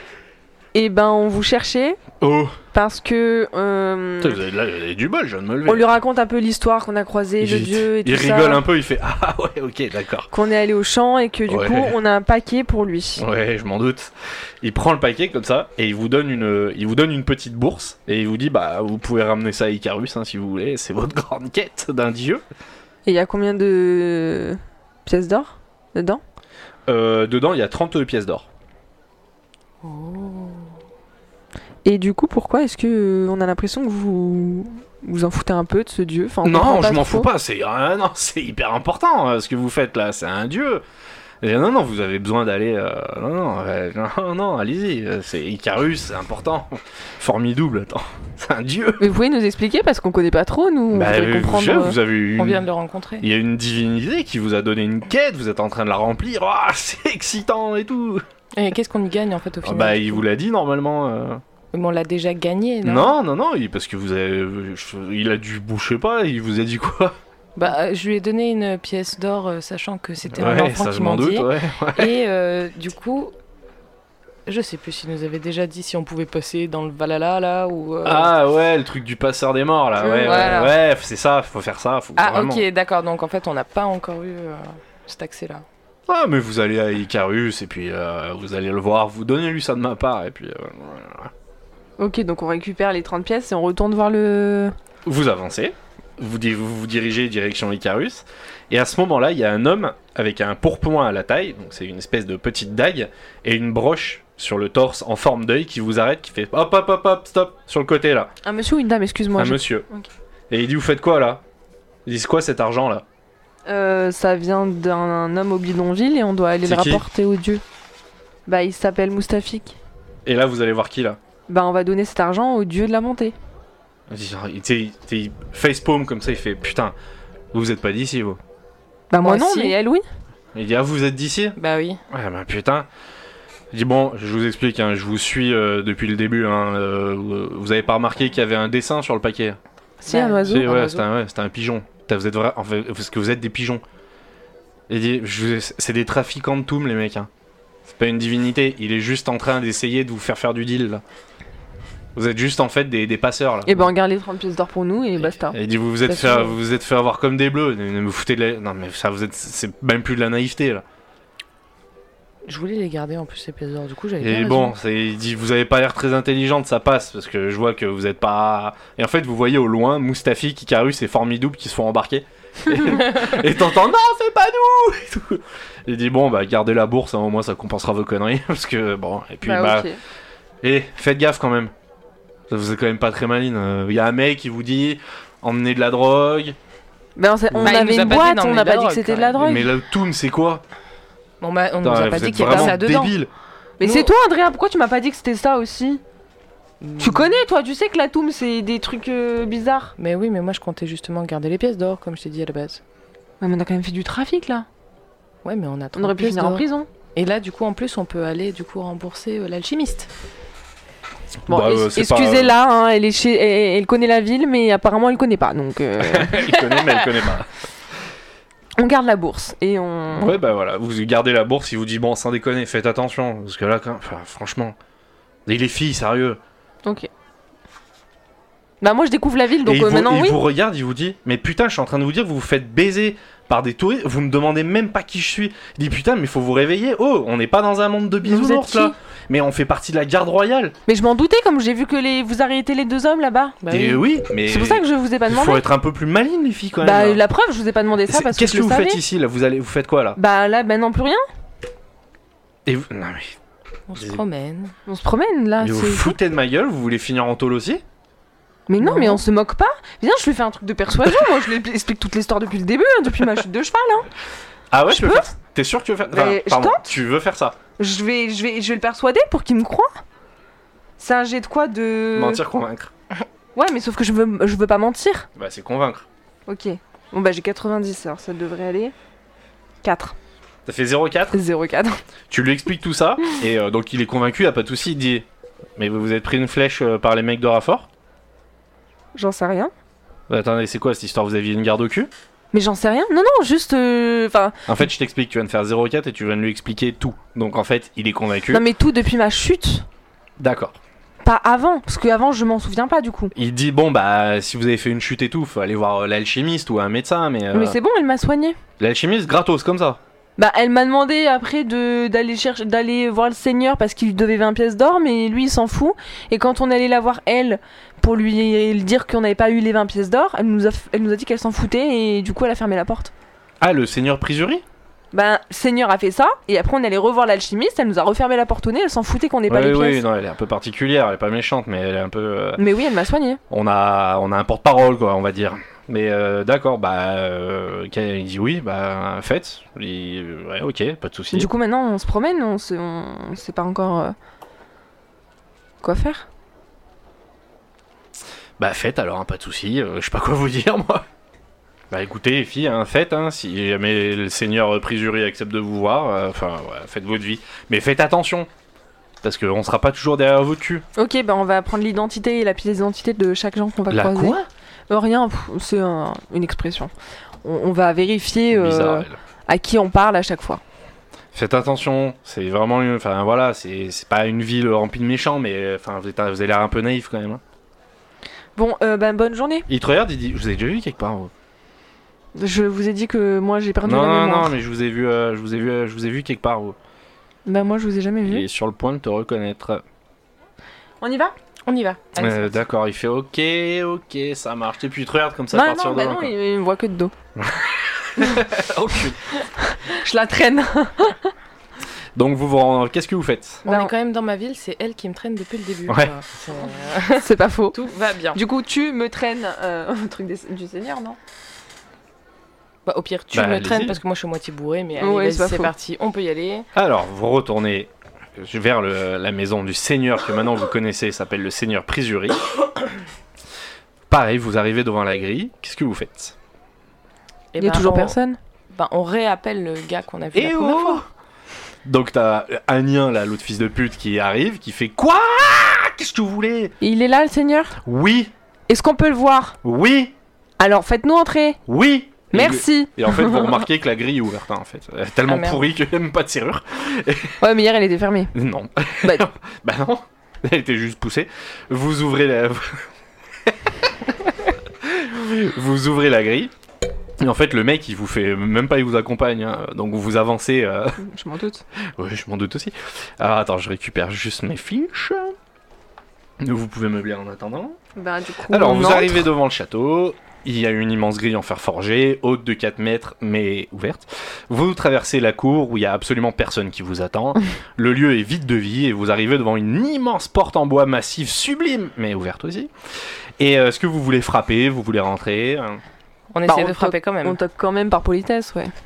Eh ben, on vous cherchait Oh, parce que. euh, putain, vous avez, là, vous avez du bol, je viens de me lever. on lui raconte un peu l'histoire qu'on a croisé, le Il- dieu et tout il rigole ça. un peu, il fait ah ouais, ok, d'accord. Qu'on est allé au champ et que du Ouais. coup, on a un paquet pour lui. Ouais, je m'en doute. Il prend le paquet comme ça et il vous donne une, il vous donne une petite bourse et il vous dit bah vous pouvez ramener ça à Icarus hein, si vous voulez. C'est votre grande quête d'un dieu. Et il y a combien de pièces d'or dedans Euh, dedans, il y a 32 pièces d'or. Oh. Et du coup, pourquoi est-ce que euh, on a l'impression que vous vous en foutez un peu de ce dieu Enfin, on comprend Non, je m'en trop. fous pas. C'est ah, non, c'est hyper important euh, ce que vous faites là. C'est un dieu. Et non, non, vous avez besoin d'aller. euh, non, non, euh, non, non, allez-y. euh, C'est Icarus, c'est important. Formidouble, attends. C'est un dieu. Mais vous pouvez nous expliquer parce qu'on connaît pas trop, nous. on Bah, voudrait euh, comprendre. chef, euh, vous avez eu On une vient de le rencontrer. Il y a une divinité qui vous a donné une quête, vous êtes en train de la remplir, Ah, c'est excitant et tout. Et qu'est-ce qu'on y gagne en fait au Ah final bah, il vous l'a dit normalement. euh. Mais on l'a déjà gagné, non Non, non, non, il- parce que vous avez, euh, je- il a dû boucher pas, il vous a dit quoi Bah, euh, je lui ai donné une pièce d'or, euh, sachant que c'était un Ouais, enfant ça qui je m'en doute, mendiait. ouais. Et euh, du coup, je sais plus s'il nous avait déjà dit si on pouvait passer dans le Valhalla là ou. euh, Ah ouais, le truc du passeur des morts là, Euh, ouais, voilà. ouais, ouais, c'est ça, faut faire ça, faut Ah, vraiment. ok, d'accord. Donc en fait, on n'a pas encore eu euh, cet accès-là. Ah, mais vous allez à Icarus et puis euh, vous allez le voir, vous donnez lui ça de ma part et puis euh, voilà. Ok, donc on récupère les 30 pièces et on retourne voir le. vous avancez, vous, di- vous vous dirigez direction Icarus, et à ce moment-là, il y a un homme avec un pourpoint à la taille, donc c'est une espèce de petite dague, et une broche sur le torse en forme d'œil qui vous arrête, qui fait hop hop hop hop, stop, sur le côté là, Un monsieur ou une dame, excuse-moi. un je- monsieur. Ok. Et il dit Vous faites quoi là Ils disent quoi cet argent là Euh, ça vient d'un homme au bidonville et on doit aller le C'est qui rapporter au dieu. Bah, il s'appelle Moustafik. Et là, vous allez voir qui là Bah, on va donner cet argent au dieu de la montée. Il dit, genre, il- tu sais, il- tu sais, il face palm comme ça, il fait Putain, vous vous êtes pas d'ici vous Bah, moi, Moi non, si. mais elle, oui. Il dit Ah, vous êtes d'ici Bah oui. Ouais, bah putain. Il dit bon, je vous explique, hein, je vous suis euh, depuis le début. hein, euh, vous- vous avez pas remarqué qu'il y avait un dessin sur le paquet Si, un Bah, oiseau. Si, un ouais, oiseau. c'était un, ouais, c'était un pigeon. Putain, Vous êtes vrai, en fait, parce que vous êtes des pigeons. Il dit je vous ai- c'est des trafiquants de toum, les mecs. hein. C'est pas une divinité, il est juste en train d'essayer de vous faire faire du deal. Là. Vous êtes juste en fait des, des passeurs là. Et ben, on garde les 30 pièces d'or pour nous et basta. Et il dit vous vous êtes Parce que- fait, vous vous êtes fait avoir comme des bleus. Ne- ne Vous foutez de la... Non mais ça vous êtes c'est même plus de la naïveté là. Je voulais les garder en plus ces pièces d'or. Du coup, j'avais. bien Et raison. bon, c'est- il dit vous avez pas l'air très intelligente, ça passe parce que je vois que vous êtes pas. Et en fait, vous voyez au loin Moustafi, Kikarus et Formidouble qui se font embarquer. Et- et t'entends non, c'est pas nous. Et tout. Il dit bon bah gardez la bourse, hein, au moins ça compensera vos conneries parce que bon et puis bah, Bah, ok. et faites gaffe quand même. Vous êtes quand même pas très maline. Euh, Il y a un mec qui vous dit emmenez de la drogue. Bah, on, sait- on Bah, il avait nous a une pas dit boîte, d'emmener on de la n'a pas dit drogue, que c'était quand de la même. drogue. Mais Mais, le toum c'est quoi On, m'a- bah, on nous Putain, a pas Vous dit êtes qu'il y avait vraiment ça dedans. débile. Nous- c'est toi, Andrea, pourquoi tu m'as pas dit que c'était ça aussi Tu Mm. connais, toi, tu sais que la toum, c'est des trucs euh, bizarres. Mais oui, mais moi, je comptais justement garder les pièces d'or, comme je t'ai dit à la base. Ouais, mais on a quand même fait du trafic là. Ouais, mais on a. On aurait pu 30 pièces finir en d'or. prison. Et là, du coup, en plus, on peut aller du coup rembourser euh, l'alchimiste. Bon, Bah, es- euh, c'est pas- excusez-la, hein, elle, est chez... elle, elle connaît la ville, mais apparemment elle connaît pas. Donc, euh, Il connaît mais elle connaît pas. on garde la bourse et on. Ouais, bah voilà, vous gardez la bourse, il vous dit bon, sans déconner, faites attention, parce que là, quand... enfin, franchement, et les filles, sérieux. Ok. Bah, moi je découvre la ville, donc et il, euh, vous, maintenant il oui. vous regarde, il vous dit, mais putain, je suis en train de vous dire, vous vous faites baiser par des touristes, vous me demandez même pas qui je suis. Il dit putain, mais faut vous réveiller, oh, on n'est pas dans un monde de Mais vous bisounours êtes là, qui mais on fait partie de la garde royale. Mais je m'en doutais, comme j'ai vu que les... vous arrêtez les deux hommes là-bas. Bah et euh, oui, mais C'est pour ça que je vous ai pas il faut demandé. être un peu plus maligne, les filles, quand même. Bah, là. la preuve, je vous ai pas demandé ça C'est- parce que Qu'est-ce je que, vous le savais. faites ici là vous, allez, vous faites quoi là Bah, là maintenant plus rien. Et vous- non, mais, On se Des- promène. On se promène là. mais vous Ah, c'est- foutez de ma gueule, vous voulez finir en tôle aussi Mais non, Non. mais on se moque pas. Viens, je lui fais un truc de persuasion. moi je lui explique toute l'histoire depuis le début, hein, depuis ma chute de cheval. hein. Ah ouais, Je tu veux peux faire ça T'es sûr que tu veux faire Mais je pardon, tu veux faire ça Je vais, je vais, je vais le persuader pour qu'il me croie. C'est un jet de quoi de. Mentir, convaincre. Ouais, mais sauf que je veux, je veux pas mentir. Bah, c'est convaincre. Ok. Bon, bah j'ai 90, alors ça devrait aller. 4. Ça fait 0,4. 0,4. Tu lui expliques tout ça, et euh, donc il est convaincu, y a pas de souci, il dit Mais vous vous êtes pris une flèche euh, par les mecs de Raffort J'en sais rien. Bah, attendez, c'est quoi cette histoire Vous aviez une garde au cul Mais j'en sais rien. Non, non, juste. euh, Enfin, En fait, je t'explique, tu viens de faire 0,4 et tu viens de lui expliquer tout. Donc en fait, il est convaincu. non, mais tout depuis ma chute. D'accord. Pas avant, parce qu'avant, je m'en souviens pas du coup. Il dit bon bah si vous avez fait une chute et tout, faut aller voir euh, l'alchimiste ou un médecin, mais, euh, Mais c'est bon, elle m'a soignée. l'alchimiste gratos comme ça. Bah, elle m'a demandé après de d'aller chercher, d'aller voir le Seigneur parce qu'il lui devait 20 pièces d'or, mais lui il s'en fout. Et quand on allait la voir elle pour lui dire qu'on n'avait pas eu les 20 pièces d'or, elle nous a, f- elle nous a dit qu'elle s'en foutait et du coup elle a fermé la porte. Ah le seigneur prisuri Ben, Seigneur a fait ça et après on allait revoir l'alchimiste, elle nous a refermé la porte au nez, elle s'en foutait qu'on n'ait pas Oui les pièces. oui non elle est un peu particulière, elle est pas méchante mais elle est un peu euh, Mais oui, elle m'a soigné. on a on a un porte-parole quoi on va dire. Mais euh, d'accord bah euh, il dit oui bah faites. Il- ouais ok pas de souci. Du coup maintenant on se promène, on sait, on sait pas encore euh, quoi faire. Bah faites alors, hein, pas de soucis, euh, je sais pas quoi vous dire moi. Bah écoutez les filles, hein, faites, hein, si jamais le seigneur euh, prisuri accepte de vous voir, euh, enfin ouais, faites votre vie. Mais faites attention, parce qu'on sera pas toujours derrière votre cul. Ok, ben on va prendre l'identité et la pièce d'identité de chaque gens qu'on va La croiser. quoi Euh, Rien, pff, c'est un- une expression. On, on va vérifier euh, Bizarre, elle. à qui on parle à chaque fois. Faites attention, c'est vraiment une... Enfin voilà, c'est c'est pas une ville remplie de méchants, mais euh, enfin vous, êtes un- vous avez l'air un peu naïf quand même. hein. Bon, euh, ben bonne journée. Il te regarde, il dit, je vous ai déjà vu quelque part vous Je vous ai dit que moi j'ai perdu Non, la non, mémoire. non, mais je vous ai vu, euh, je vous ai vu, euh, je vous ai vu quelque part vous. Ben moi je vous ai jamais Il vu. est sur le point de te reconnaître. On y va On y va. Ah Allez, Euh, c'est parti. D'accord, il fait ok, ok, ça marche. Et puis il te regarde comme ça Non, partir non, de ben loin, non, quoi. il, il me voit que de dos. Oh, cul. Je la traîne. Donc vous vous rendez... Qu'est-ce que vous faites On Bah, est on- quand même dans ma ville, c'est elle qui me traîne depuis le début. Ouais. quoi. C'est- c'est pas faux. Tout va bien. Du coup, tu me traînes euh, au truc des- du Seigneur, non Bah, au pire, tu Bah, me allez-y. traînes parce que moi je suis moitié bourré, mais allez, Ouais, vas-y, c'est pas c'est faux. parti, on peut y aller. Alors vous retournez vers le- la maison du seigneur que maintenant vous connaissez, s'appelle le seigneur Prisuri. Pareil, vous arrivez devant la grille. Qu'est-ce que vous faites Et Il y a ben, toujours on- personne. ben, on réappelle le gars qu'on a vu la Eh première oh fois. Donc t'as un nien là, l'autre fils de pute qui arrive, qui fait quoi Qu'est-ce que vous voulez Il est là, le Seigneur Oui, Est-ce qu'on peut le voir oui, Alors faites-nous entrer. oui. Et Merci. le- Et en fait, vous remarquez que la grille est ouverte, hein, en fait. Elle est tellement Ah, merde. pourrie qu'il n'y a même pas de serrure. Ouais, mais hier elle était fermée. Non. Bah- Bah non. Elle était juste poussée. Vous ouvrez la. vous ouvrez la grille. Et en fait, le mec, il vous fait même pas, il vous accompagne. hein. Donc vous avancez. euh, Je m'en doute. ouais, je m'en doute aussi. Ah, attends, je récupère juste mes fiches. Vous pouvez meubler en attendant. Ben du coup, Alors, on vous entre. arrivez devant le château. Il y a une immense grille en fer forgé, haute de 4 mètres, mais ouverte. Vous traversez la cour où il y a absolument personne qui vous attend. le lieu est vide de vie et vous arrivez devant une immense porte en bois massive, sublime, mais ouverte aussi. Et euh, est-ce que vous voulez frapper Vous voulez rentrer euh, On Bah, essaie on de frapper quand même. On toque quand même par politesse, ouais.